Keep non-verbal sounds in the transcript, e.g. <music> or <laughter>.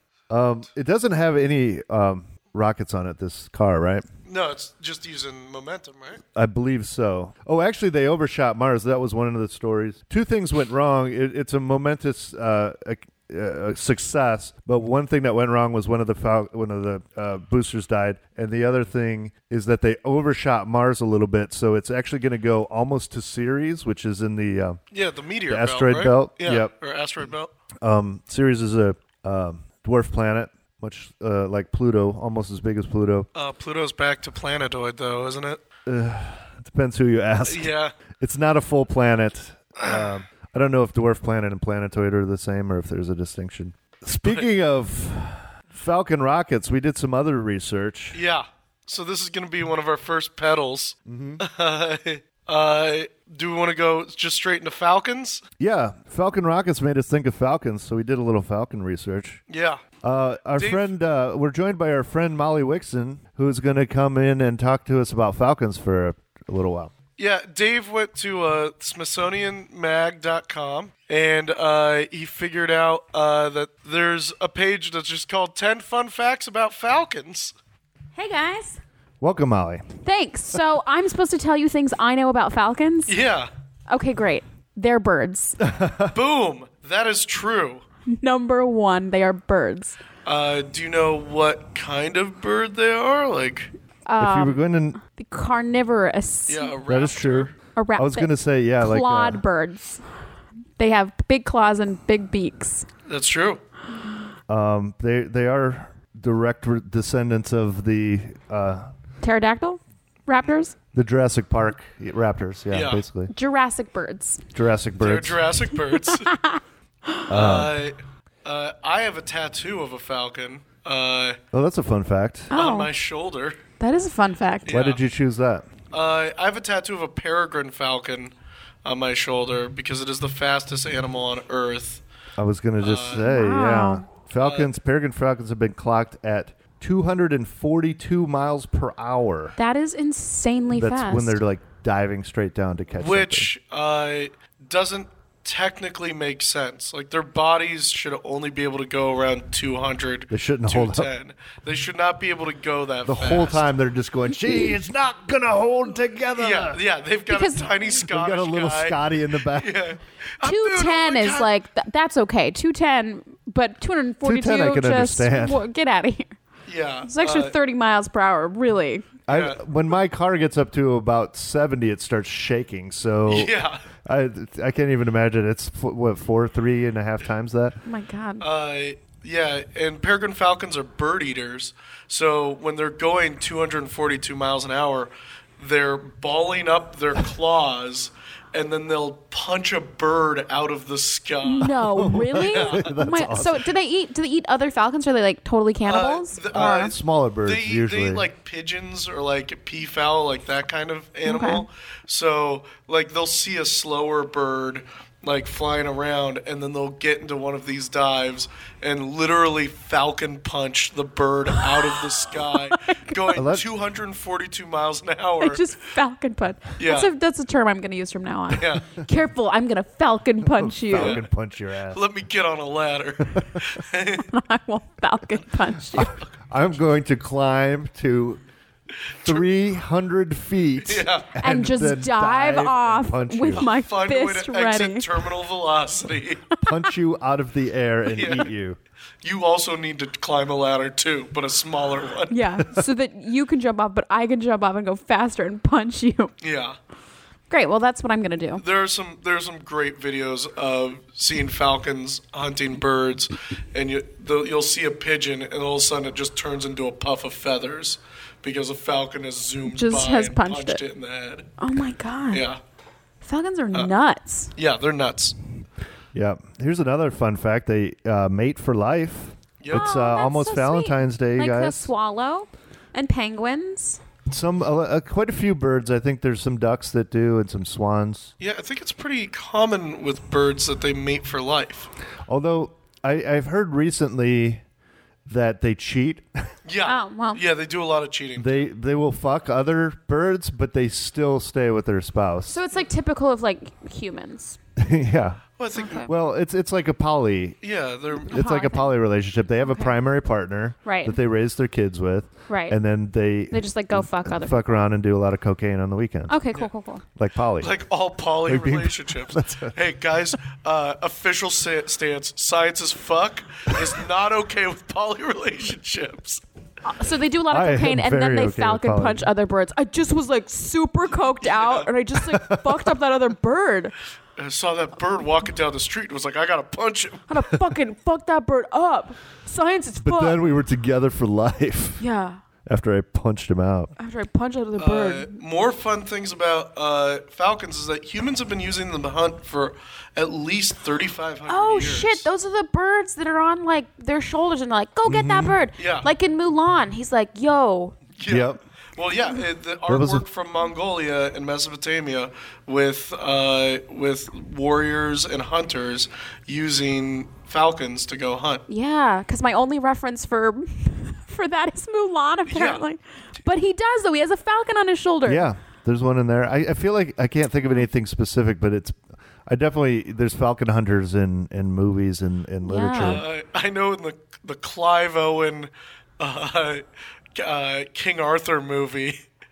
It doesn't have any um, rockets on it. This car, right? no, it's just using momentum, right? I believe so. Oh, actually, they overshot Mars. That was one of the stories. Two things went wrong. It, it's a momentous uh, ac- uh, a success. But one thing that went wrong was one of the fal- one of the uh, boosters died, and the other thing is that they overshot Mars a little bit, so it's actually going to go almost to Ceres, which is in the uh, Yeah, the meteor The belt, asteroid right? belt, Yeah, yep. or asteroid belt. um, Ceres is a um, dwarf planet, much uh, like Pluto, almost as big as Pluto. Uh, Pluto's back to planetoid though, isn't it? It depends who you ask. Yeah. It's not a <sighs> full planet. Um, I don't know if dwarf planet and planetoid are the same or if there's a distinction. Speaking of Falcon rockets, we did some other research. Yeah. So this is going to be one of our first pedals. Mm-hmm. <laughs> uh, do we want to go just straight into Falcons? Yeah, Falcon rockets made us think of falcons, so we did a little falcon research. Yeah. Uh, our Dave- friend, uh, we're joined by our friend Molly Wixon, who is going to come in and talk to us about falcons for a, a little while. Yeah, Dave went to uh, SmithsonianMag.com and uh, he figured out uh, that there's a page that's just called 10 Fun Facts About Falcons. Hey guys. Welcome, Molly. Thanks. So I'm supposed to tell you things I know about falcons? Yeah. Okay, great. <laughs> They're birds. Boom. That is true. Number one, they are birds. Uh, do you know what kind of bird they are? Like, if you were going to, The carnivorous. yeah, a that is raptor. true. A rap- I was going to say, yeah, like clawed uh, birds. They have big claws and big beaks. That's true. They they are direct re- descendants of the uh, Pterodactyl? Raptors? the Jurassic Park raptors. Yeah, Yeah. basically Jurassic birds. Jurassic They're birds. Jurassic birds. uh, uh, I have a tattoo of a falcon uh, oh, that's a fun fact. Oh, on my shoulder. that is a fun fact. Why yeah. did you choose that? Uh, I have a tattoo of a peregrine falcon on my shoulder because it is the fastest animal on Earth. I was gonna just Uh, say, Wow. yeah, Falcons, peregrine falcons have been clocked at 242 miles per hour. That is insanely That's fast. when they're like diving straight down to catch which uh, doesn't technically make sense. Like their bodies should only be able to go around 200. They shouldn't hold up. 210. They should not be able to go that something. the fast. whole time they're just going. Gee, it's not gonna hold together. Yeah, yeah, they've got Because- a tiny We've Scottish got a little guy. Scotty in the back. I'm doing- oh my 210 is God. like, th- that's okay. 210, but 242, 210 I can just understand. wo- get out of here. yeah. It's an extra uh, 30 miles per hour, really. I, Yeah. When my car gets up to about seventy, it starts shaking. So <laughs> Yeah. I I can't even imagine. It's f- what four, three and a half times that. Oh my God. Uh, yeah, and peregrine falcons are bird eaters. So when they're going 242 miles an hour, they're balling up their <laughs> claws, and then they'll punch a bird out of the sky. <laughs> no, really? <laughs> My- So, do they eat? Do they eat other falcons? Or are they like totally cannibals? th- Or- uh, Smaller birds They, usually. they eat like pigeons or like peafowl, like that kind of animal. Okay. So like they'll see a slower bird like flying around, and then they'll get into one of these dives and literally falcon punch the bird out of the <laughs> sky, going love- 242 miles an hour. I <laughs> just falcon punch. Yeah. That's a that's a term I'm gonna use from now on. Yeah. Careful, I'm gonna <laughs> falcon punch you. I can punch <laughs> your ass. Let me get on a <laughs> ladder. I won't falcon punch <laughs> you. I'm going to climb to 300 feet <laughs> Yeah. And just then dive and off punch with you. my Find a way fist to ready. exit terminal velocity. <laughs> punch you out of the air and Yeah. eat you. You also need to climb a ladder too, but a smaller <laughs> one. yeah, so that you can jump off, but I can jump off and go faster and punch you. <laughs> Yeah. Great. Well, that's what I'm <laughs> gonna do. there are some there are some great videos of seeing falcons hunting birds, and you they'll- you'll see a pigeon, and all of a sudden it just turns into a puff of feathers because a falcon has zoomed Just by has and punched punched it. in the head. Oh my God. Yeah, Uh, Falcons are nuts. yeah, they're nuts. Yeah. Here's another fun fact they uh, mate for life. Yep. It's Oh, uh, that's almost so sweet. Valentine's Day, you like the guys. swallow and penguins. some uh, uh, quite a few birds. I think there's some ducks that do and some swans. Yeah, I think it's pretty common with birds that they mate for life. Although I, I've heard recently that they cheat. <laughs> Yeah. Oh, well. Yeah, they do a lot of cheating. they they will fuck other birds, but they still stay with their spouse. So it's like typical of like humans. <laughs> yeah. Well, I think, Well, it's it's like a poly. yeah, they're It's like a poly relationship. They have a primary partner Uh-huh. Right. that they raise their kids with, Right. And then they They just like go fuck other. Mm, uh, fuck around and do a lot of cocaine on the weekends, Okay, cool, cool, cool. like <laughs> poly. like all poly Like being- relationships. hey guys, uh, official sa- stance: science is fuck is not okay with poly relationships. So they do a lot of I am cocaine, and very then they okay with falcon poly. punch other birds. I just was like super coked out, and I just like fucked up that other bird. I saw that bird walking down the street and was like, I gotta punch him. I'm gonna fucking fuck that bird up. Science is but fuck. then we were together for <laughs> life yeah. after I punched him out. After I punch out the Uh, bird, more fun things about uh, falcons is that humans have been using them to hunt for at least 3,500 Oh years. shit! Those are the birds that are on like their shoulders and they're like, "Go get Mm-hmm. that bird!" Yeah. Like in Mulan, he's like, "Yo, Yeah. Yep. Well, yeah, it, the was artwork a- from Mongolia and Mesopotamia with uh, with warriors and hunters using falcons to go hunt. yeah," because my only reference for <laughs> for that is Mulan, apparently. But he does though. He has a falcon on his shoulder. Yeah, there's one in there. I, I feel like I can't think of anything specific, but it's I definitely there's falcon hunters in in movies and in literature. Uh, I know in the the Clive Owen uh, uh, King Arthur movie,